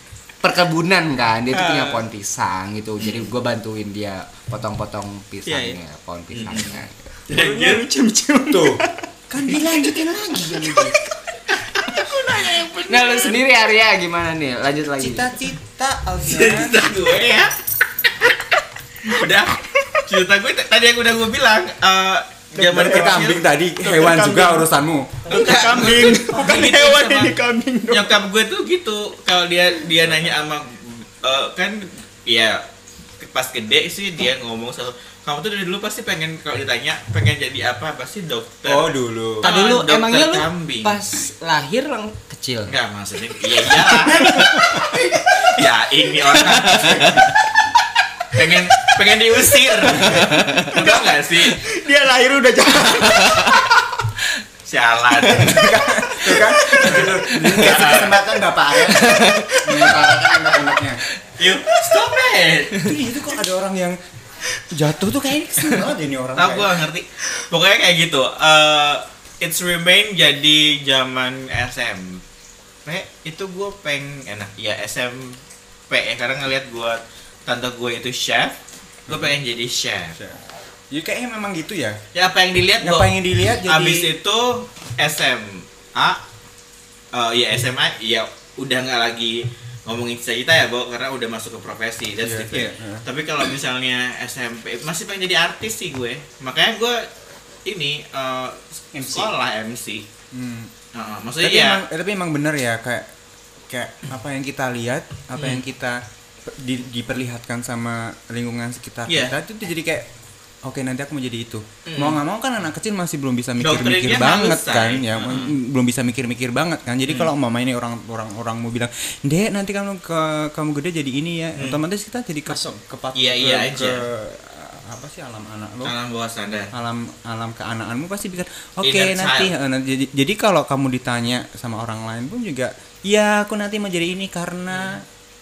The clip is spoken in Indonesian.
perkebunan kan dia tuh punya Eh. pohon pisang gitu jadi gue bantuin dia potong-potong pisangnya Iya, pohon Hmm. pisangnya Burungnya lu cium-cium. Tuh. Kan dilanjutin lagi ini. nah lu sendiri Arya gimana nih lanjut lagi Cita-cita Alfiana. cerita gue ya udah cerita gue t- tadi yang udah gue bilang eh, zaman Dokter kecil kambing tadi hewan kambing. juga urusanmu. Bukan kambing, bukan Ini hewan sama- ini kambing dong. nyokap gue tuh gitu kalau dia dia nanya sama eh, kan ya pas gede sih dia ngomong selalu kamu tuh dari dulu pasti pengen kalau ditanya pengen jadi apa pasti dokter Oh dulu. Tadi lu Dokter emangnya lu kambing. pas lahir lang kecil Enggak maksudnya iya iya ya ini orang pengen pengen diusir enggak enggak sih Dia lahir udah jalan. sialan Tuh kan? Dulu. Kasih kesempatan Bapak Arya mengutarakan anak-anaknya. you stop it Tuh, itu kok ada orang yang jatuh tuh kayaknya kesel banget ini orang. Tahu gue kayak. ngerti pokoknya kayak gitu Eh, it's remain jadi zaman SMP itu gue pengen enak ya SMP ya karena ngeliat gue tante gue itu chef gue pengen jadi chef Ya kayaknya memang gitu ya. ya apa yang dilihat Yang gua- pengen dilihat jadi Abis itu SMA, eh ya SMA, ya udah nggak lagi ngomongin cita-cita ya, Bo, karena udah masuk ke profesi, Iya, that's different. iya. Tapi kalau misalnya SMP, masih pengen jadi artis sih gue. Makanya gue ini eh, sekolah MC. Hmm. Heeh, maksudnya Tapi ya, emang tapi emang bener ya kayak kayak apa yang kita lihat, apa yang Hmm. kita pe- di- diperlihatkan sama lingkungan sekitar Iya. Hmm. kita itu tuh jadi kayak Oke nanti aku mau jadi itu. Mau nggak mau kan anak kecil masih belum bisa mikir-mikir Doktrinnya banget halus, kan, Shay. ya Mm. belum bisa mikir-mikir banget kan. Hmm. Jadi kalau mama ini orang orang orang mau bilang, dek nanti kamu ke- kamu gede jadi ini ya, otomatis kita jadi ke kepat- Hmm. Iya, iya ke- aja. ke- apa sih alam anak lo? alam bawah sadar. alam alam keanaanmu pasti bisa oke Inner nanti child. eh, nanti- jadi, jadi kalau kamu ditanya sama orang lain pun juga ya aku nanti mau jadi ini karena